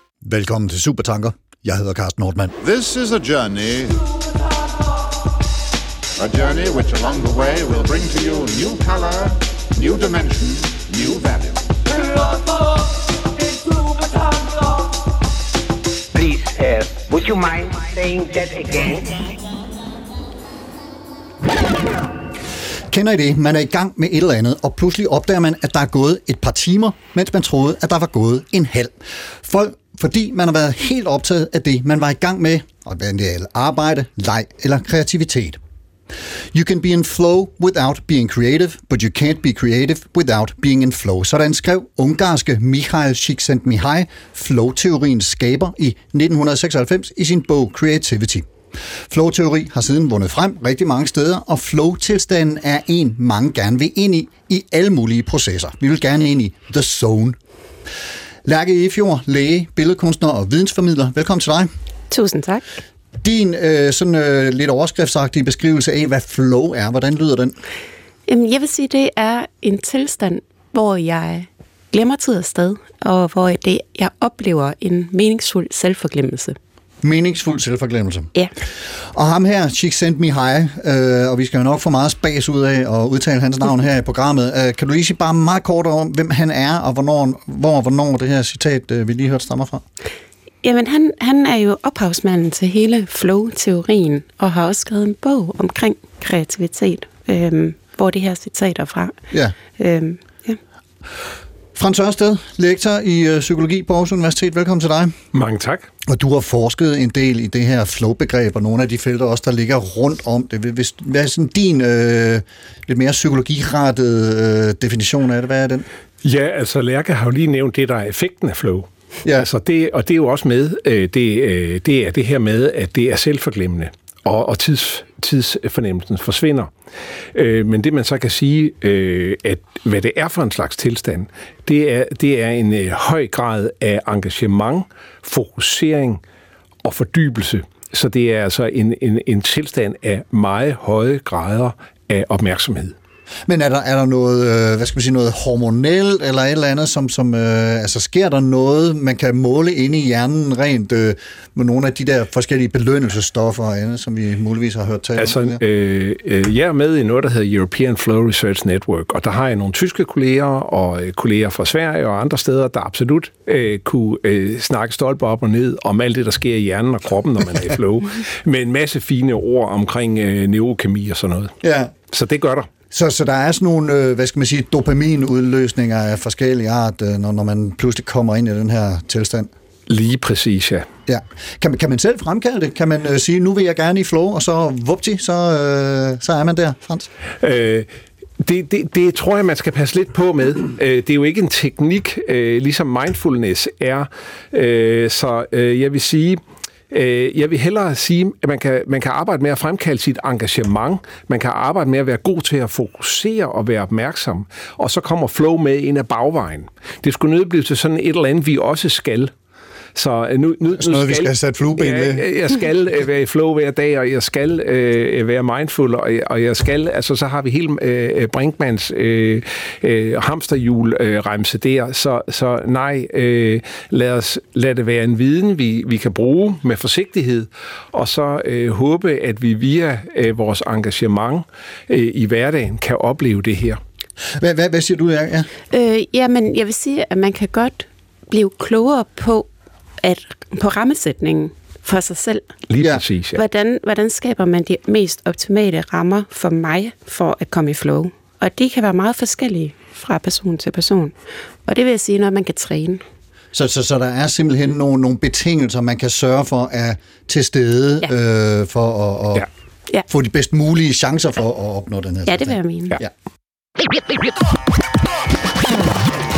Velkommen til Supertanker. Jeg hedder Carsten Nordmann. This is a journey. A journey which along the way will bring to you new color, new dimension, new value. Please, uh, would you mind saying that again? Kender I det? Man er i gang med et eller andet, og pludselig opdager man, at der er gået et par timer, mens man troede, at der var gået en halv. Folk, fordi man har været helt optaget af det, man var i gang med, og hvad det er arbejde, leg eller kreativitet. You can be in flow without being creative, but you can't be creative without being in flow. Sådan skrev ungarske Mikhail Csikszentmihalyi flow-teoriens skaber i 1996 i sin bog Creativity. Flow-teori har siden vundet frem rigtig mange steder, og flow-tilstanden er en, mange gerne vil ind i, i alle mulige processer. Vi vil gerne ind i the zone. Lærke Efjord, læge, billedkunstner og vidensformidler. Velkommen til dig. Tusind tak. Din øh, sådan øh, lidt overskriftsagtige beskrivelse af, hvad flow er, hvordan lyder den? Jamen, jeg vil sige, det er en tilstand, hvor jeg glemmer tid og sted, og hvor det, jeg oplever en meningsfuld selvforglemmelse. Meningsfuld selvforglemmelse. Ja. Og ham her, Csikszentmihalyi, øh, og vi skal jo nok få meget spas ud af at udtale hans navn her i programmet. Øh, kan du lige sige bare meget kort om, hvem han er, og hvornår, hvor og hvornår det her citat, øh, vi lige hørte, stammer fra? Jamen, han, han er jo ophavsmanden til hele flow-teorien, og har også skrevet en bog omkring kreativitet, øhm, hvor det her citat er fra. Ja. Øhm, ja. Frans Ørsted, lektor i øh, psykologi på Aarhus Universitet. Velkommen til dig. Mange tak. Og du har forsket en del i det her flow-begreb, og nogle af de felter også, der ligger rundt om det. Hvis, hvad er sådan din øh, lidt mere psykologirettede øh, definition af det? Hvad er den? Ja, altså Lærke har jo lige nævnt det, der er effekten af flow. Ja. Altså det, og det er jo også med, øh, det, øh, det er det her med, at det er selvforglemmende, og, og tids, tidsfornemmelsen forsvinder. Øh, men det man så kan sige, øh, at hvad det er for en slags tilstand, det er, det er en øh, høj grad af engagement, fokusering og fordybelse. Så det er altså en, en, en tilstand af meget høje grader af opmærksomhed. Men er der, er der noget, øh, hvad skal man sige, noget hormonelt eller et eller andet, som, som øh, altså sker der noget, man kan måle inde i hjernen rent øh, med nogle af de der forskellige belønnelsesstoffer og andet, som vi muligvis har hørt tale Altså, om? øh, øh, jeg er med i noget, der hedder European Flow Research Network, og der har jeg nogle tyske kolleger og øh, kolleger fra Sverige og andre steder, der absolut øh, kunne øh, snakke stolper op og ned om alt det, der sker i hjernen og kroppen, når man er i flow, med en masse fine ord omkring øh, neurokemi og sådan noget. Ja, Så det gør der. Så, så der er sådan nogle, øh, hvad skal man sige, dopaminudløsninger af forskellige art, øh, når, når man pludselig kommer ind i den her tilstand. Lige præcis, ja. Ja. Kan, man, kan man selv fremkalde det? Kan man øh, sige, nu vil jeg gerne i flow, og så vupti, så, øh, så er man der, Frans? Øh, det, det, det tror jeg, man skal passe lidt på med. Øh, Det er jo ikke en teknik, øh, ligesom mindfulness er. Øh, Så jeg vil sige, øh, jeg vil hellere sige, at man kan, man kan arbejde med at fremkalde sit engagement. Man kan arbejde med at være god til at fokusere og være opmærksom. Og så kommer flow med ind af bagvejen. Det skulle nødt blive til sådan et eller andet, vi også skal. Så øh, nu, nu, Sådan noget, vi skal have sat flueben ja, ved. jeg- jeg skal øh, være i flow hver dag, og jeg skal øh, være mindful, og jeg, og jeg skal, altså så har vi hele øh, Brinkmans øh, øh, hamsterhjul øh, remse der, så, så nej, øh, lad, os, lad det være en viden, vi, vi kan bruge med forsigtighed, og så øh, håbe, at vi via øh, vores engagement øh, i hverdagen kan opleve det her. Hvad, hvad, hvad siger du? Ja, ja. Øh, jamen, jeg vil sige, at man kan godt blive klogere på, at på rammesætningen for sig selv. Lige Ja. præcis, ja. Hvordan, hvordan skaber man de mest optimale rammer for mig for at komme i flow? Og de kan være meget forskellige fra person til person. Og det vil jeg sige, når man kan træne. Så, så, så der er simpelthen nogle, nogle betingelser, man kan sørge for at til stede ja. øh, for at, at Ja. Ja. få de bedst mulige chancer for at opnå den her Ja, det vil jeg mene. Ja. Ja.